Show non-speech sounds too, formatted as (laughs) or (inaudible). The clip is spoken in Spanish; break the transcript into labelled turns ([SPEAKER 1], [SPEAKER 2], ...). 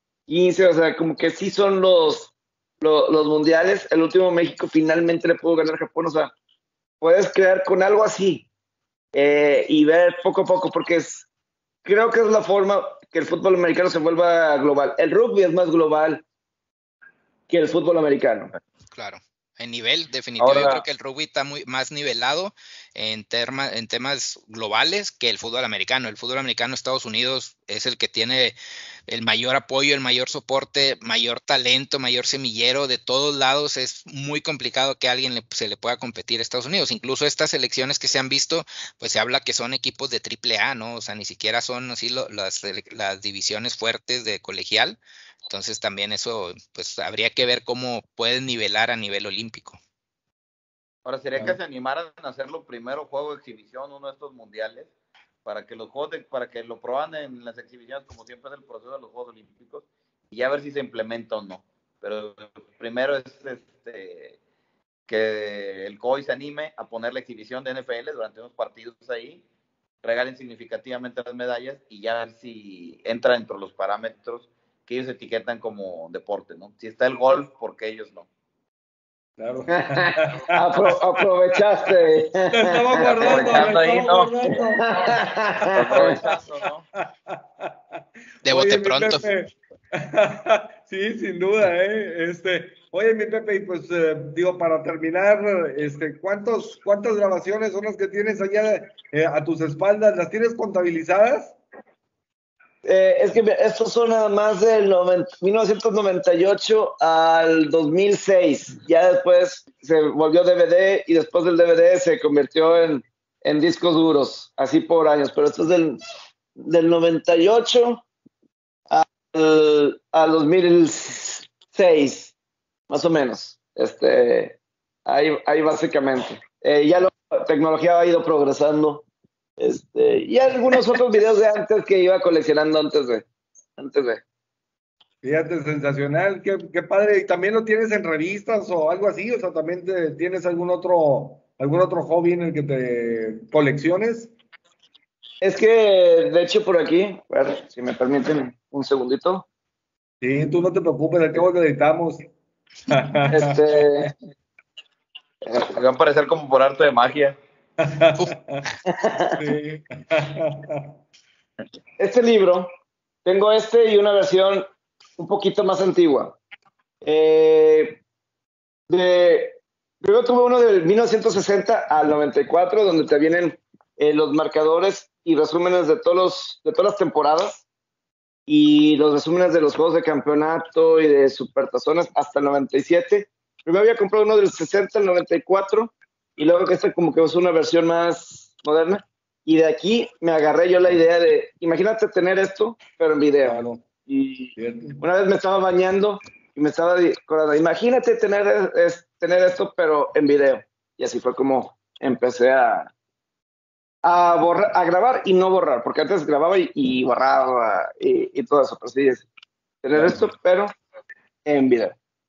[SPEAKER 1] 15, o sea, como que sí son los, los, mundiales. El último México finalmente le pudo ganar a Japón, o sea, puedes crear con algo así eh, y ver poco a poco, porque es, creo que es la forma que el fútbol americano se vuelva global. El rugby es más global que el fútbol americano.
[SPEAKER 2] Claro. En nivel, definitivamente, yo creo que el rugby está muy más nivelado en, temas globales que el fútbol americano. El fútbol americano Estados Unidos es el que tiene el mayor apoyo, el mayor soporte, mayor talento, mayor semillero de todos lados. Es muy complicado que alguien se le pueda competir a Estados Unidos. Incluso estas elecciones que se han visto, pues se habla que son equipos de triple A, ¿no? O sea, ni siquiera son así las, las divisiones fuertes de colegial entonces también eso, pues habría que ver cómo pueden nivelar a nivel olímpico.
[SPEAKER 3] Ahora sería que se animaran a hacerlo primero juego de exhibición, uno de estos mundiales, para que los juegos, para que lo proban en las exhibiciones, como siempre es el proceso de los Juegos Olímpicos, y ya ver si se implementa o no. Pero primero es este, que el COI se anime a poner la exhibición de NFL durante unos partidos ahí, regalen significativamente las medallas y ya ver si entra dentro de los parámetros que ellos etiquetan como deporte, ¿no? Si está el golf, ¿por qué ellos no?
[SPEAKER 1] Claro. (laughs) aprovechaste.
[SPEAKER 4] estaba guardando, ahí, ¿no?
[SPEAKER 2] Aprovechando, ¿no? De bote pronto. (laughs)
[SPEAKER 4] sí, sin duda, ¿eh? Este, oye, mi Pepe, y pues eh, digo, para terminar, este, ¿cuántos, ¿cuántas grabaciones son las que tienes allá eh, a tus espaldas? ¿Las tienes contabilizadas?
[SPEAKER 1] Eh, es que estos son nada más del 1998 al 2006. Ya después se volvió DVD y después del DVD se convirtió en, en discos duros, así por años. Pero esto es del, del 98 al, al 2006, más o menos. Este, ahí, ahí básicamente. Eh, ya la tecnología ha ido progresando este, y algunos otros videos de antes que iba coleccionando antes de. Antes de.
[SPEAKER 4] Fíjate, sensacional, qué, qué, padre. ¿Y también lo tienes en revistas o algo así? O sea, ¿también tienes algún otro, algún otro hobby en el que te colecciones?
[SPEAKER 1] Es que, de hecho, por aquí, a ver, si me permiten un segundito.
[SPEAKER 4] Sí, tú no te preocupes, al cabo que editamos.
[SPEAKER 1] Este. (laughs)
[SPEAKER 3] Va a parecer como por arte de magia.
[SPEAKER 1] Este libro, tengo este y una versión un poquito más antigua. Eh, de, primero tuve uno del 1960 al 94, donde te vienen eh, los marcadores y resúmenes de, todos de todas las temporadas y los resúmenes de los juegos de campeonato y de supertazones hasta el 97. Primero había comprado uno del 60 al 94 y luego que esta como que es una versión más moderna. Y de aquí me agarré yo la idea de, imagínate tener esto, pero en video. Y una vez me estaba bañando y me estaba acordando, imagínate tener, es, tener esto, pero en video. Y así fue como empecé a, a, borrar, a grabar y no borrar, porque antes grababa y, borraba y, todo eso, pero sí, tener esto, pero en video.